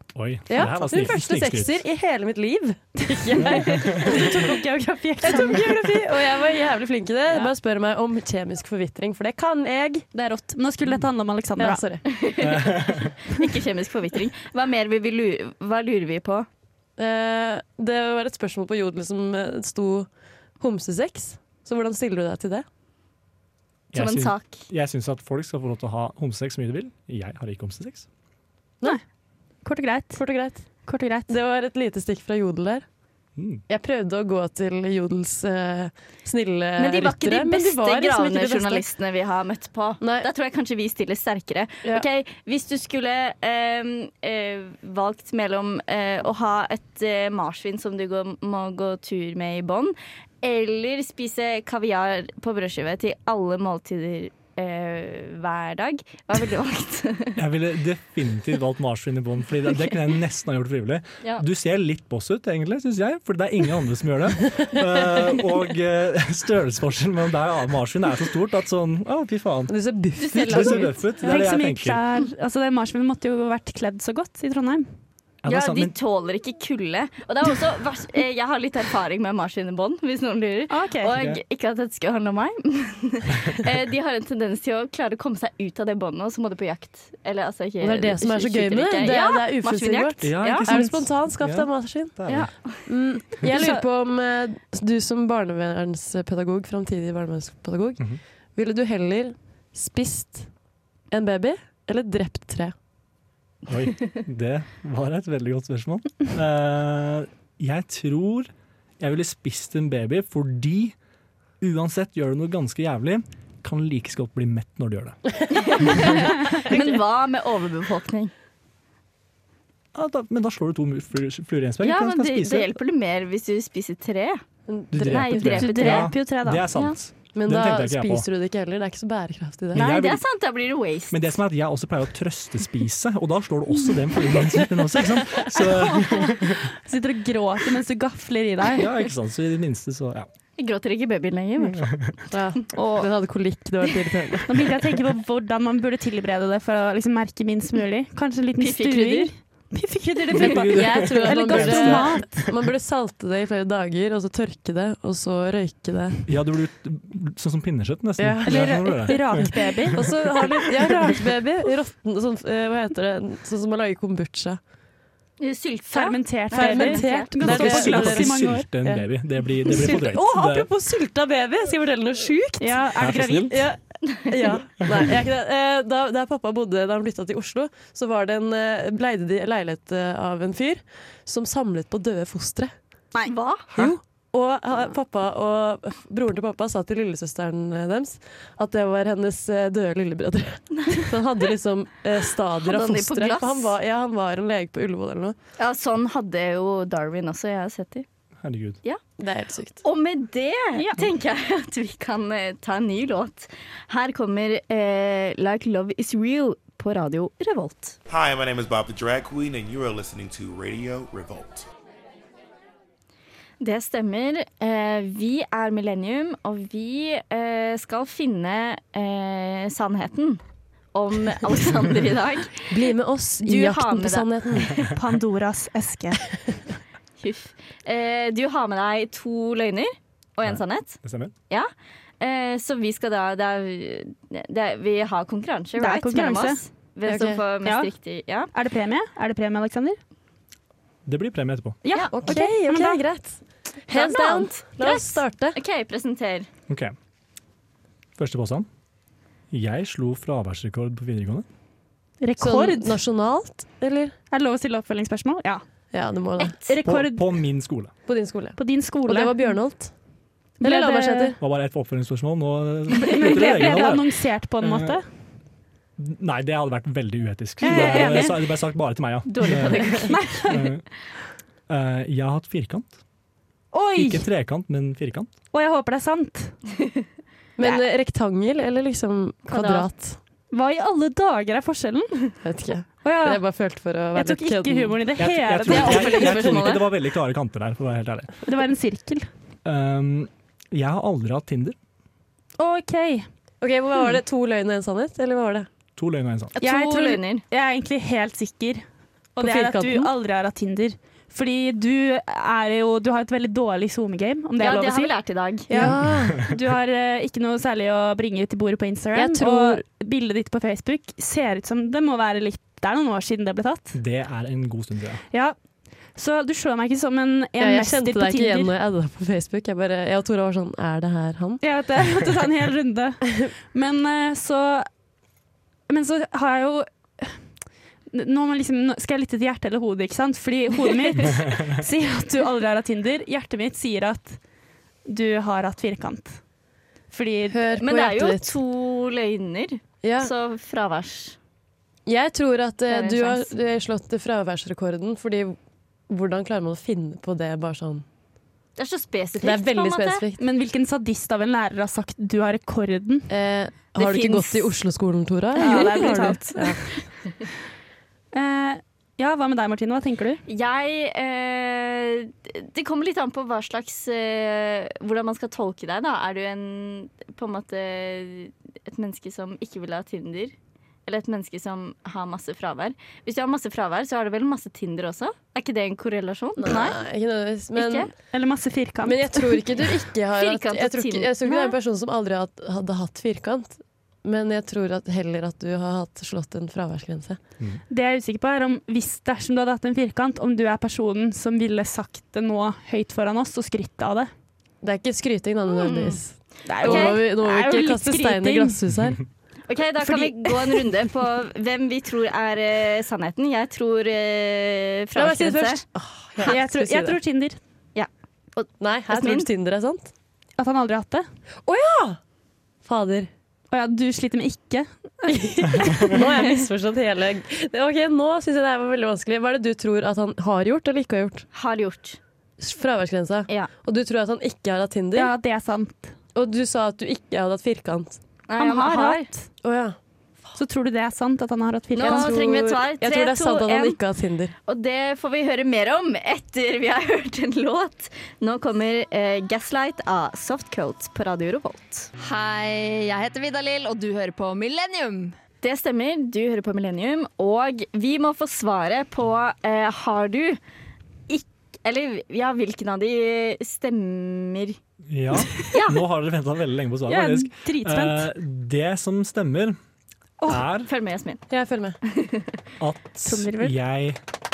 Oi. Ja, det her var den snik- første snikskryt. sekser i hele mitt liv. Fikk jeg. Du tok opp geografieksamen. Jeg tok geografi, og jeg var jævlig flink i det. Bare spør meg om kjemisk forvitring, for det kan jeg. Det er rått. Nå skulle dette handle om altså. Alexandra. Ja, sorry. Ikke kjemisk forvitring. Hva mer vi vil lure, hva lurer vi på? Eh, det var et spørsmål på Jodel som eh, sto homsesex. Så hvordan stiller du deg til det? Som Jeg en syns- sak. Jeg syns at folk skal få lov til å ha homsesex så mye de vil. Jeg har ikke homsesex. Kort og greit. Kort og greit. Kort og greit. Det var et lite stikk fra Jodel der. Mm. Jeg prøvde å gå til Jodels eh, snille Men de var ikke de ryttere, men beste var liksom ikke gravende de beste. journalistene vi har møtt på. Nei. Da tror jeg kanskje vi stiller sterkere. Ja. Ok, Hvis du skulle ehm, eh, valgt mellom eh, å ha et eh, marsvin som du går, må gå tur med i bånd, eller spise kaviar på brødskive til alle måltider eh, hver dag, hva ville du valgt? Jeg ville definitivt valgt marsvin i bånd, Fordi det, det kunne jeg nesten ha gjort frivillig. Ja. Du ser litt boss ut, egentlig, syns jeg, for det er ingen andre som gjør det. Eh, og eh, størrelsesforskjellen mellom deg og marsvin er så stort at sånn Å, fy faen. Du ser buff Du ut. ser Du lang ser ut. røff ut. Det Det er er det ikke så jeg mye tenker. klær. Altså, det marsvinet måtte jo vært kledd så godt i Trondheim. Ja, det Ja, er altså, sant, de men tåler ikke kulde. Og det er også, vers- eh, jeg har litt erfaring med marsvinebånd, hvis noen lurer. Ah, Og ikke at dette skal handle om meg, men eh, de har en tendens til å klare å komme seg ut av det båndet, og så må de på jakt. Eller, altså, ikke, Og det er det som er så gøy med det. skyter ikke. Det er- ja, det er uforutsigbart. marsvinjakt. Ja, Ja. ikke Er du spontan? Skaff Ja. deg maskin. det er Ja. Mm, jeg lurer på om eh, du som barnevernspedagog, framtidig barnevernspedagog, Mhm. ville du heller spist en baby eller drept tre? Oi, det var et veldig godt spørsmål. Eh, jeg tror jeg ville spist en baby, fordi uansett gjør du noe ganske jævlig, kan like så godt bli mett når du gjør det. Men hva med overbefolkning? Ja, da, men da slår du to mu- fluer fluer i en smekk. Ja, Den men skal det, spise. det hjelper det mer hvis du spiser tre. Du dreper Nei, tre. dreper tre. Ja, Dreper jo tre, da. det er sant. Men Den da tenkte jeg ikke jeg på. spiser du det ikke heller. Det er ikke så bærekraftig, det. Men Nei, jeg det vil- er sant. Da blir det waste. Men det som er at jeg også pleier å trøstespise, og da slår du også den fluen i en smekk. den også, ikke sant? Så, Sitter og gråter mens du gafler i deg. ja, ikke sant? så i det minste så ja. Jeg gråter ikke babyen lenger. i hvert fall. Ja. Og Den hadde kolikk, det var litt irriterende. nå begynte jeg å tenke på hvordan man burde tilberede det for å liksom merke minst mulig. Kanskje en liten Piffikrydder. stuing. Piffikrydder, det funker. Piffikrydder. Jeg tror at Eller man gastromat. burde, man burde salte det i flere dager, og så tørke det, og så røyke det. ja, du blir sånn som pinnekjøtt, nesten. Ja. Det er sånn du Eller gjør det. rakbaby. Og så har litt ja, rakbaby. Råtten sånn, eh, Hva heter det? Sånn som å lage kombucha. Sylta. Fermentert baby. Fermentert. Du kan Det er stå på det- Du kan glass i ikke mange år. sylte en Ja. baby. Det blir, det blir for Å, drøyt. Det- apropos sylta baby! Skal jeg fortelle noe sjukt? Ja, er du Det er så gravid? snilt. Ja. ja. Nei, jeg er ikke det. Eh, Da, der pappa bodde da han flytta til Oslo, så var det en, eh, leide de leilighet eh, av en fyr som samlet på døde fostre. Nei. Hva? Jo. Og ha- pappa og broren til pappa sa til lillesøsteren eh, deres at det var hennes eh, døde lillebrødre. Så han hadde liksom eh, stadier Hadde av han de på fostre. glass? For Han, var- ja, han var en lege på Ullevål eller noe. Ja, sånn hadde jo Darwin også. Jeg har sett det. Herregud. Det er helt sykt. Og med det tenker jeg at vi kan eh, ta en ny låt. Her kommer eh, 'Like Love Is Real' på radio Revolt. Hi, my name is Bob the Drag Queen, and you are listening to Radio Revolt. Det stemmer. Eh, vi er Millennium, og vi eh, skal finne eh, sannheten om Alexander i dag. Bli med oss i Du har med jakten på deg- sannheten. Pandoras eske. Huff. Eh, du har med deg to løgner og en sannhet. Det stemmer. Ja. Eh, så vi skal da det er, det er, Vi har konkurranse, Det er right? mellom konkurranse. oss. Hvem Ja, ok. som får mest Ja. riktig. Ja. Er det premie? Er det premie, Aleksander? Det blir premie etterpå. Ja, OK, men ok, da- greit. Hands Hands down. down. La oss starte. OK, presenter. Ok. Første påstand. Jeg slo fraværsrekord på videregående. Rekord? Sånn nasjonalt, eller? Er det lov å stille oppfølgingsspørsmål? Ja. Ja, det må det. På, Rekord på min skole. På din skole. på din skole. Og det var Bjørnholt. Ble Eller Lavasæter. det- Det var bare ett oppfølgingsspørsmål. Nå Men Ble, ble det Reglene, det. annonsert på en måte? Nei, det hadde vært veldig uetisk. Jeg Det er ble, enig. det ble sagt bare til meg, ja. Dårlig pedagogikk. Eh, eh, jeg har hatt firkant. Oi! Ikke trekant, men firkant. Og jeg håper det er sant. Men eh, rektangel eller liksom kvadrat? Kvadrat. Hva i alle dager er forskjellen? Vet ikke. Å ja. Jeg bare følte for å være Jeg tok litt ikke kødden. humoren i det Jeg, jeg, hele tror, det er jeg, jeg, oppfølgingsspørsmålet. tror ikke det var veldig klare kanter der, for å være helt ærlig. tatt. Det var en sirkel. Um, jeg har aldri hatt Tinder. OK. Ok, hva Var det to løgn og en sannhet, eller hva var det? To løgn og en sann. To Jeg tror- løgner. Jeg er egentlig helt sikker, og På det er at du firkanten? aldri har hatt Tinder. Fordi du er jo Du har et veldig dårlig SoMe-game, om det Ja, det er lov å har vi si. lært i dag. Ja. Du har eh, ikke noe særlig å bringe til bordet på Instagram. Jeg tror- Og bildet ditt på Facebook ser ut som Det må være litt Det er noen år siden det ble tatt. Det er en god stund siden. Ja. Så du slår meg ikke som en, en Ja, jeg mester kjente på deg ikke igjen Tinder. når jeg adda deg på Facebook. Jeg, bare, jeg og Tora var sånn Er det her han? Jeg vet det, jeg måtte ta en hel runde. Men eh, så Men så har jeg jo nå, må jeg liksom, nå skal jeg lytte til hjertet eller hodet, ikke sant? Fordi hodet mitt sier at du aldri har hatt Tinder. Hjertet mitt sier at du har hatt firkant. Fordi Hør på Men det er jo hjertet ditt. to løgner, Ja. så fraværs. Jeg tror at eh, Det er en du har sjans. du har slått fraværsrekorden, fordi hvordan klarer man å finne på det bare sånn? Det er så spesifikt. Det er på en veldig måte. spesifikt. Men hvilken sadist av en lærer har sagt 'du har rekorden'? Eh, har du ikke finnes- gått i Oslo-skolen, Tora? Ja, det er Har du? brutalt. Ja. Eh, ja, hva med deg, Martine? Hva tenker du? Jeg eh, d- Det kommer litt an på hva slags eh, Hvordan man skal tolke deg, da. Er du en på en måte et menneske som ikke vil ha Tinder? Eller et menneske som har masse fravær? Hvis du har masse fravær, så har du vel masse Tinder også? Er ikke det en korrelasjon? Nei, ikke nødvendigvis. Men, Ikke? Eller masse firkant? men jeg tror ikke du ikke har hatt Firkantet Jeg tror ikke, jeg tror ikke du er Nei. en person som aldri hatt- hadde hatt firkant. Men jeg tror at heller at du har hatt slått en fraværsgrense. Det jeg er usikker på er om hvis dersom du hadde hatt en firkant, om du er personen som ville sagt det nå høyt foran oss og skrytt av det. Det er ikke skryting, da, nødvendigvis. Det jo- Nå må vi, nå må det er jo vi ikke litt kaste stein i skryting. glasshuset her. Ok, Da kan Fordi- vi gå en runde på hvem vi tror er eh, sannheten. Jeg tror eh, La meg si det fraværsgrense. først. Åh, Jeg tror, jeg tror Tinder. Nei, her tror Jasmin? du Tinder er sant? At han aldri har hatt det. Fader. Å Å ja, du sliter med ikke? Nå har jeg misforstått hele Ok, Nå syns jeg det her var veldig vanskelig. Hva er det du tror at han har gjort eller ikke har gjort? Har gjort. Fraværsgrensa. Ja. Og du tror at han ikke har hatt Tinder? Ja, det er sant. Og du sa at du ikke hadde hatt firkant. Nei, Han har hatt. Å ja. Så tror du det er sant at han har hatt Nå firkant? trenger vi et svar. Jeg Tre, tror det er sant to, at han en. ikke har hatt Tinder. Og det får vi høre mer om etter vi har hørt en låt. Nå kommer eh, Gaslight av Softcoat på Radio Revolt. Hei, jeg heter Vidalil, og du hører på Millennium. Det stemmer, du hører på Millennium, og vi må få svaret på eh, har du ikk- eller ja, hvilken av de stemmer Ja. Nå har dere venta veldig lenge på svaret, Jeg er faktisk. dritspent. Eh, det som stemmer, er Følg med, Jasmin. Jeg følger med. at Trommevirvel. jeg